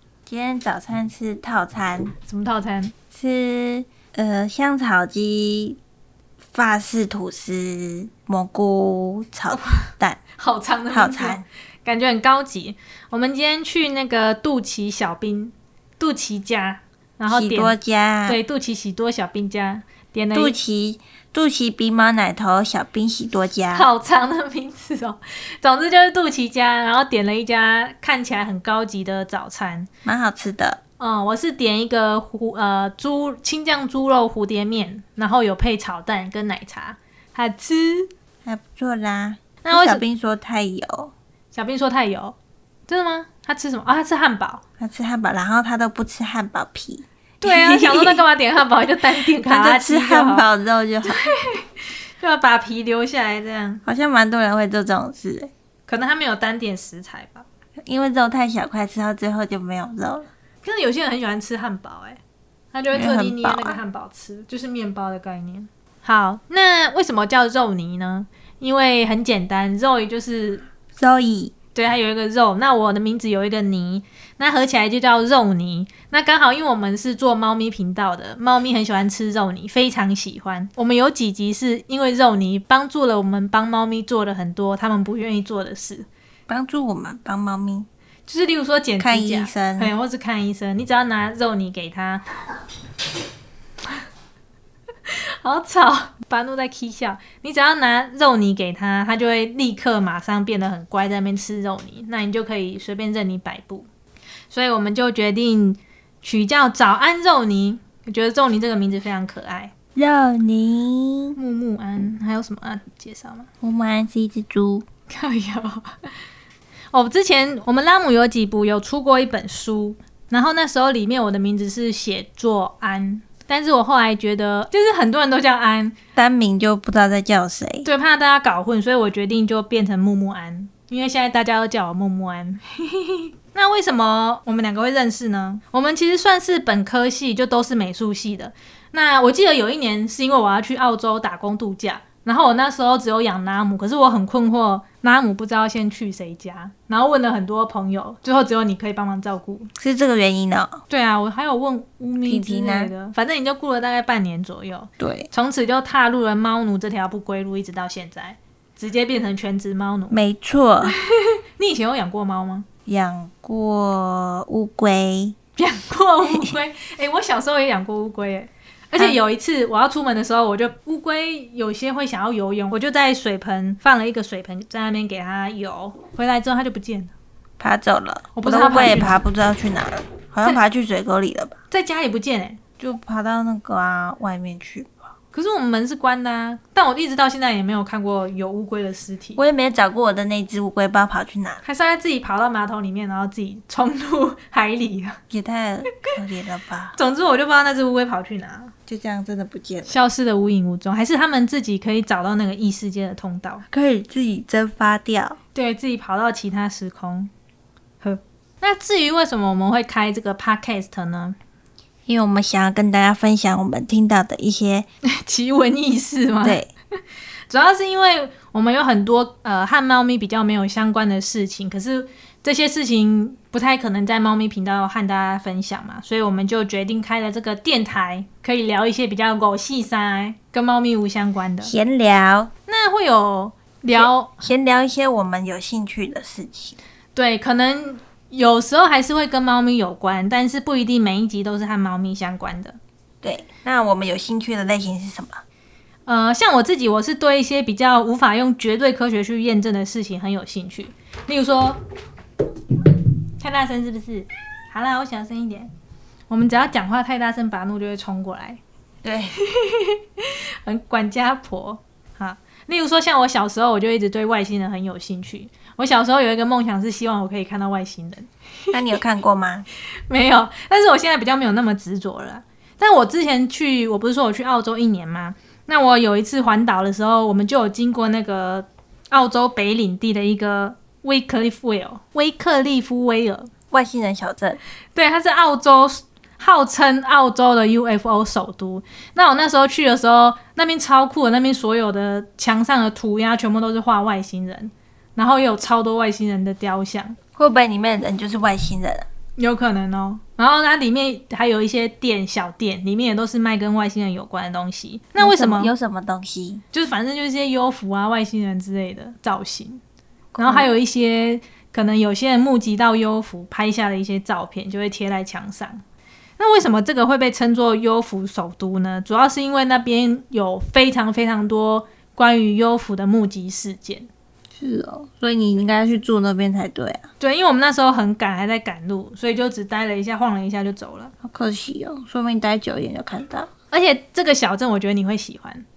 今天早餐吃套餐，什么套餐？ 吃呃香草鸡、法式吐司、蘑菇哦炒蛋好长的名字套餐。感觉很高级。我们今天去那个肚脐小兵，肚脐家， 然后喜多点家对肚脐喜多小兵家点了一肚脐肚脐鼻毛奶头小冰喜多家，好长的名字哦。 总之就是肚脐家，然后点了一家看起来很高级的早餐。蛮好吃的。嗯，我是点一个胡呃猪青酱猪肉蝴蝶面，然后有配炒蛋跟奶茶，好吃。还不错啦，那为什小么冰说太油，小兵说太油？真的吗？他吃什么？啊、他吃汉堡。他吃汉堡，然后他都不吃汉堡皮，对啊， 想说那干嘛点汉堡就单点卡 他拉就鸡吃就好汉，堡肉就好。就要把皮留下来这样。好像蛮多人会做这种事、可能他没有单点食材吧。因为肉太小块，吃到最后就没有肉了。但是有些人很喜欢吃汉堡、哎，他就会特地捏那个汉堡啊吃，就是面包的概念。好，那为什么叫肉泥呢？因为很简单，肉就是所以对它有一个肉，那我的名字有一个泥，那合起来就叫肉泥。那刚好因为我们是做猫咪频道的，猫咪很喜欢吃肉泥，非常喜欢。我们有几集是因为肉泥帮助了我们帮猫咪做了很多它们不愿意做的事，帮助我们帮猫咪就是例如说剪指甲，看医生对，或是看医生，你只要拿肉泥给他。 好吵，巴怒在 k 笑。你只要拿肉泥给他，他就会立刻马上变得很乖，在那边吃肉泥。那你就可以随便任你摆布。所以我们就决定取叫“早安肉泥”，我觉得“肉泥”这个名字非常可爱。肉泥。木木安还有什么要介绍吗？我们是一只猪，靠腰。 哦，之前我们拉姆有几部有出过一本书，然后那时候里面我的名字是写作安，但是我后来觉得就是很多人都叫安，单名就不知道在叫谁。对，怕大家搞混，所以我决定就变成木木安，因为现在大家都叫我木木安。 那为什么我们两个会认识呢？我们其实算是本科系，就都是美术系的。那我记得有一年是因为我要去澳洲打工度假，然后我那时候只有养拉姆，可是我很困惑，拉姆不知道先去谁家，然后问了很多朋友，最后只有你可以帮忙照顾。是这个原因哦。对啊，我还有问乌咪皮之皮类呢的，反正你就顾了大概半年左右。对，从此就踏入了猫奴这条不归路，一直到现在，直接变成全职猫奴。没错，你以前有养过猫吗？ 养过乌龟，养过乌龟，哎、我小时候也养过乌龟、诶而且有一次我要出门的时候，我就乌龟有些会想要游泳，我就在水盆放了一个水盆在那边给它游，回来之后它就不见了。爬走了，我我不知都道它爬会去爬，不知道去哪了，好像爬去水沟里了吧？在家里不见哎、就爬到那个啊外面去吧。可是我们门是关的啊，但我一直到现在也没有看过有乌龟的尸体，我也没找过我的那只乌龟，不知道跑去哪了，还是它自己跑到马桶里面，然后自己冲入海里。！也太可怜了吧 总之我就不知道那只乌龟跑去哪，就这样真的不见了，消失的无影无踪，还是他们自己可以找到那个异世界的通道，可以自己蒸发掉。对自己跑到其他时空。呵，那至于为什么我们会开这个 podcast 呢？ 因为我们想要跟大家分享我们听到的一些奇闻异事吗？，对，主要是因为我们有很多呃和猫咪比较没有相关的事情，可是这些事情不太可能在猫咪频道和大家分享嘛，所以我们就决定开了这个电台，可以聊一些比较狗戏噻，跟猫咪无相关的。闲聊，那会有聊闲聊一些我们有兴趣的事情。对，可能有时候还是会跟猫咪有关，但是不一定每一集都是和猫咪相关的。对，那我们有兴趣的类型是什么？呃，像我自己，我是对一些比较无法用绝对科学去验证的事情很有兴趣，例如说，太大声是不是？好啦，我小声一点。我们只要讲话太大声，把怒就会冲过来，对，很管家婆。好，例如说，像我小时候，我就一直对外星人很有兴趣。我小时候有一个梦想是希望我可以看到外星人，那你有看过 吗？ 没有，但是我现在比较没有那么执着了啦。但我之前去，我不是说我去澳洲一年吗？那我有一次环岛的时候，我们就有经过那个澳洲北领地的一个威克利夫威尔，威克利夫威尔，外星人小镇，对，它是澳洲号称澳洲的 UFO 首都。那我那时候去的时候，那边超酷的，那边所有的墙上的涂鸦全部都是画外星人，然后也有超多外星人的雕像。会不会里面的人就是外星人啊？有可能哦。然后它里面还有一些店，小店里面也都是卖跟外星人有关的东西。那为什么？有什么东西？就是反正就是一些幽浮啊、外星人之类的造型，然后还有一些可能有些人目击到幽浮拍下的一些照片，就会贴在墙上。那为什么这个会被称作幽浮首都呢？主要是因为那边有非常非常多关于幽浮的目击事件。是哦，所以你应该去住那边才对啊，对，因为我们那时候很赶，还在赶路，所以就只待了一下，晃了一下就走了。好可惜哦，说明待久一点就看到而且这个小镇，我觉得你会喜欢，